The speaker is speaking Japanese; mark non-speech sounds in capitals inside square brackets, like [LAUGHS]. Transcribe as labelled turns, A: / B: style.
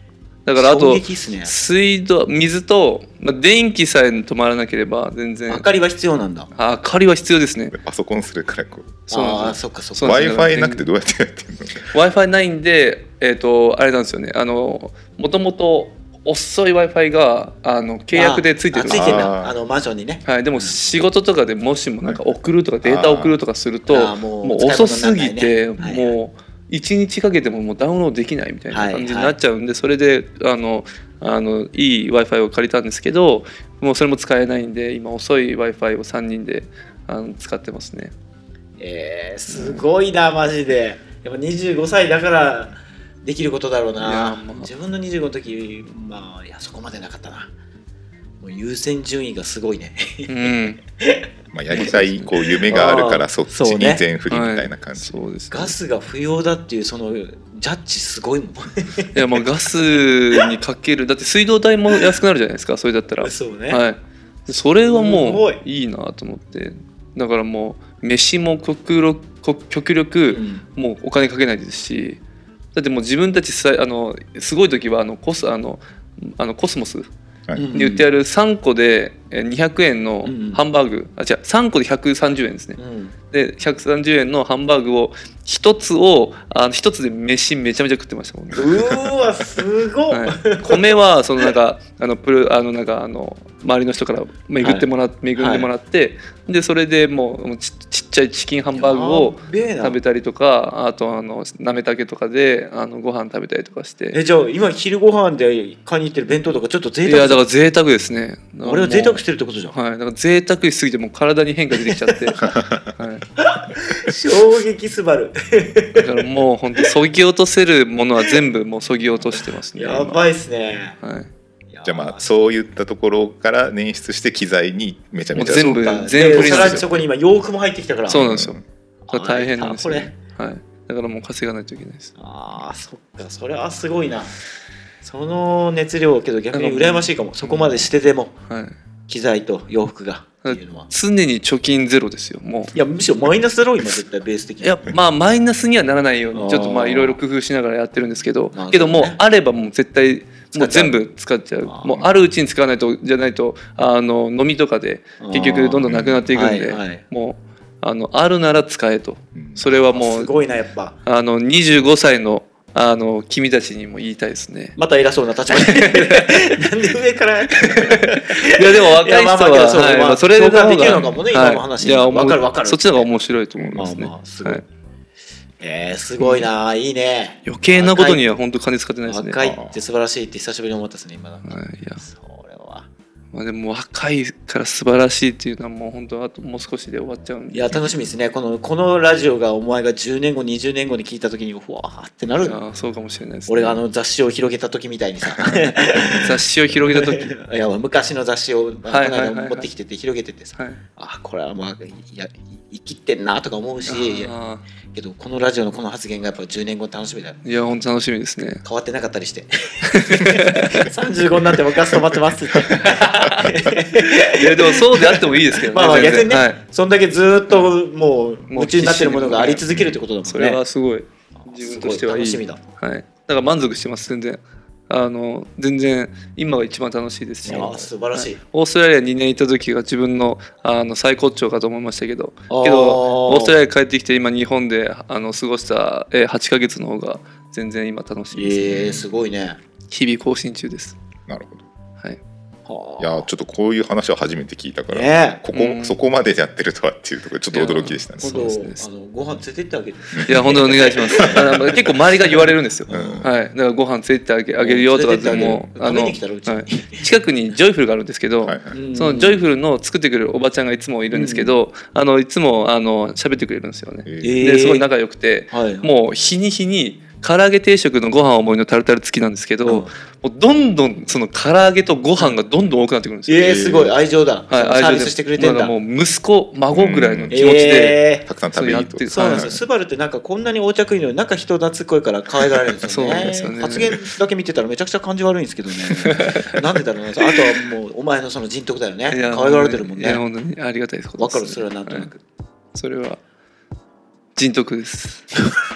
A: だから、あ
B: 衝
A: と、
B: 撃っすね
A: 水道、水と、まあ、電気さえ止まらなければ、全然。
B: 明かりは必要なんだ
A: あ明かりは必要ですね。
C: パソコンするからこう
A: そう
B: あ
A: な
B: あ
A: んです
B: そっかそっか
A: そうな
C: w
A: ん
C: i f
A: ですよ
C: i なくてどうやってやってんの
A: Wi-Fi ないんで、えっ、と、あれなんですよね。あの、もともと遅い Wi-Fi が、あの、契約でついてる
B: あ
A: ん
B: つ
A: です
B: い
A: よ
B: てんだ
C: あー
B: あのマンションにね
A: はい、でも仕事とかでもしもなんか送るとかデータ送るとかすると
B: あーもう
A: もう遅すぎ
B: 使い
A: て
B: 物にならないねはい
A: もう1日かけてももうダウンロードできないみたいな感じになっちゃうんでそれであのあのいい w i f i を借りたんですけどもうそれも使えないんで今遅い w i f i を3人であの使ってます
B: [LAUGHS]
A: ね
B: えー、すごいなマジでやっぱ25歳だからできることだろう
A: いや
B: な、
A: まあ
B: 自分の25の時まあいやそこまでなかったなもう優先順位がすごいね
A: うん
C: まあやりたいこう夢があるからそっち
B: そう
C: に
B: ね
C: 全振りみたいな感じ、
A: そうですね
B: ガスが不要だっていうそのジャッジすごいもん
A: いやまあガスにかけるだって水道代も安くなるじゃないですかそれだったら
B: [LAUGHS] そうね、
A: はい、でそれは
B: すご
A: も
B: いう
A: いいなと思ってだからもう飯も極力こ極
B: う
A: 力
B: ん
A: もうお金かけないですしだってもう自分たちさあのすごい時はあのコスあのあのコスモスに売ってある3個でえー200円の
B: うん
A: ハンバーグあ違う3個で130円ですね
B: うん
A: で130円のハンバーグを1つをあの1つで飯めちゃめちゃ食ってましたもんね
B: うーわすごい、
A: はい、米はそのな
B: [LAUGHS]
A: んかあのプルあのなんかあの周りの人から巡ってもらっ、恵んでもらって、でそれでもうもうちちっちゃいチキンハンバーグを
B: やっべえな
A: 食べたりとかあとあのなめたけとかであのご飯食べたりとかして
B: えじゃあ今昼ご飯で買いに行ってる弁当とかちょっと贅
A: い
B: 沢
A: やだから贅沢ですね
B: 俺は贅沢しててるってことじゃん
A: はい、だから贅沢しすぎてもう体に変化出てきちゃ
B: [LAUGHS]
A: って、はい、
B: 衝撃すばる
A: だからもう本当そぎ落とせるものは全部もうそぎ落としてますね
B: やばいっすね
A: 今はい、
C: じゃあまあそういったところから捻出して機材にめちゃめちゃ
A: もう全部
B: 全
A: 全
B: 部で
A: 部リ
B: さ
A: ン
B: ら
A: ス
B: にそこに今洋服も入ってきたから
A: そうなんですよ
B: あー
A: 大変なんですよ、
B: やっ
A: ねはい、だからもう稼がないといけないです
B: ああそっかそれはすごいなその熱量けど逆に羨ましいかもそこまでしてでも
A: はい、
B: 機材と洋服がっていうのは
A: 常に貯金ゼロですよも
B: いやむしろマイナスだろ今絶対ベース的
A: う
B: に
A: いやまあマイナスにはならないよう
B: あー
A: にちょっとまあいろいろ工夫しながらやってるんですけど
B: まあ
A: けどもう
B: そうね
A: あればもう絶対
B: 使っちゃ
A: もう
B: う
A: 全部使っちゃう
B: あー
A: もうあるうちに使わないとじゃないとあの飲みとかで結局どんどんなくなっていくんで
B: あーはいはい
A: もうあのあるなら使えと
C: うん
A: それはも
B: す
A: う
B: ごいなやっぱ
A: あの25歳のあの君たちにも言いたいですね
B: また偉そうな立場になんで上から
A: [LAUGHS] いやでも若い人
B: いやまあまあけど
A: は
B: そう
A: はい
B: まあ
A: まあそれで
B: 共感できるのかもね今の話
A: いや思う
B: わかるわかる
A: そっちの方が面白いと思いますね
B: まあまあすごい
A: はい
B: えー、すごいな、いいね
A: 余計なことには本当金使ってないですね。
B: 若いって素晴らしいって久しぶりに思ったですね今なんか
A: はい、いや、
B: それは
A: まあ、でも若いから素晴らしいっていうのはもう本当あともう少しで終わっちゃうんで。
B: いや楽しみですねこのこのラジオがお前が10年後20年後に聞いた時にうわーってなる
A: ああそうかもしれないです、
B: 俺があの雑誌を広げた時みたいにさ
A: 雑誌を広げ
B: [LAUGHS]
A: た時、
B: いや昔の雑誌をこの
A: はいは
B: 間
A: いはいはい
B: 持ってきてて広げててさ、
A: はい。
B: あこれはまあいや生きってんなとか思うし
A: あ
B: けどこのラジオのこの発言がやっぱ10年後楽しみだよ
A: あいや本当楽しみですね。
B: 変わってなかったりして [LAUGHS] 35になってもガス止まってますって
A: いやでもそうであってもいいですけどね。
B: [LAUGHS] まあまあ
A: 全
B: 逆に
A: 然
B: ね、
A: はい。
B: そんだけずーっともう
A: もう
B: 夢中になってるものがあり続けるってことだもんね
A: それはすごい自
B: す
A: 分と
B: ご
A: し
B: い
A: てはいい。
B: 楽しみだ
A: はい。だから満足してます全然あの全然今が一番楽しいですし
B: いや素晴らしい。
A: オーストラリア2年いた時が自分のあの最高潮かと思いましたけど
B: あー
A: けどオーストラリア帰ってきて今日本であの過ごしたえー8ヶ月の方が全然今楽しいです、
B: えー、すごいね。
A: 日々更新中です
C: なるほど
A: はい
C: いやーちょっとこういう話は初めて聞いたから、
D: ね
C: こ
A: う
C: こ
A: ん
C: そこまでやってるとはっていうところちょっと驚きでしたね
B: 今
A: そう
B: 度、
A: ですね
B: あのご飯連れてってあげて。
A: いや本当にお願いします
B: [LAUGHS]
A: あの結構周りが言われるんですよ、
C: うん
A: はい、だからご飯ついてあげあげるよとかってもう
B: あ
A: あ
B: の
A: の、
B: 食べ
A: は
B: に来たらうちに。
A: い、近くにジョイフルがあるんですけど、
C: はいはい
A: そのジョイフルの作ってくれるおばちゃんがいつもいるんですけど、あのいつもあの喋ってくれるんですよね
C: え。ー
D: えー
A: ですごい仲良くて
B: はい。
A: もう日に日に唐揚げ定食のご飯を盛りのタルタル付きなんですけど、もうどんどんその唐揚げとご飯がどんどん多くなってくるんですよ。
B: えー、すごい愛情だ。
A: はい、
B: サー
A: 愛
B: ビス
A: 情で
B: してくれてん
A: な
B: だ。
A: んかもう息子孫ぐらいの気持ちで、
B: え
C: たくさん食べに行く
A: そう
C: と
A: やって
B: ー、そうなんですよ。
C: はい
B: スバルってなんかこんなに横着いいのに中人懐っこいから可愛がられるんですよね。
A: そうなんですよね
B: 発言だけ見てたらめちゃくちゃ感じ悪いんですけどね。なんでだろうな。あとはもうお前のその人徳だよね。
A: いや
B: 可愛がられてるもん
A: いや
B: ね。
A: 本当にありがたいこと
B: わ
A: で
B: か
A: す。
B: るそれはなんとなく。
A: それは人
B: [LAUGHS]
A: 徳です。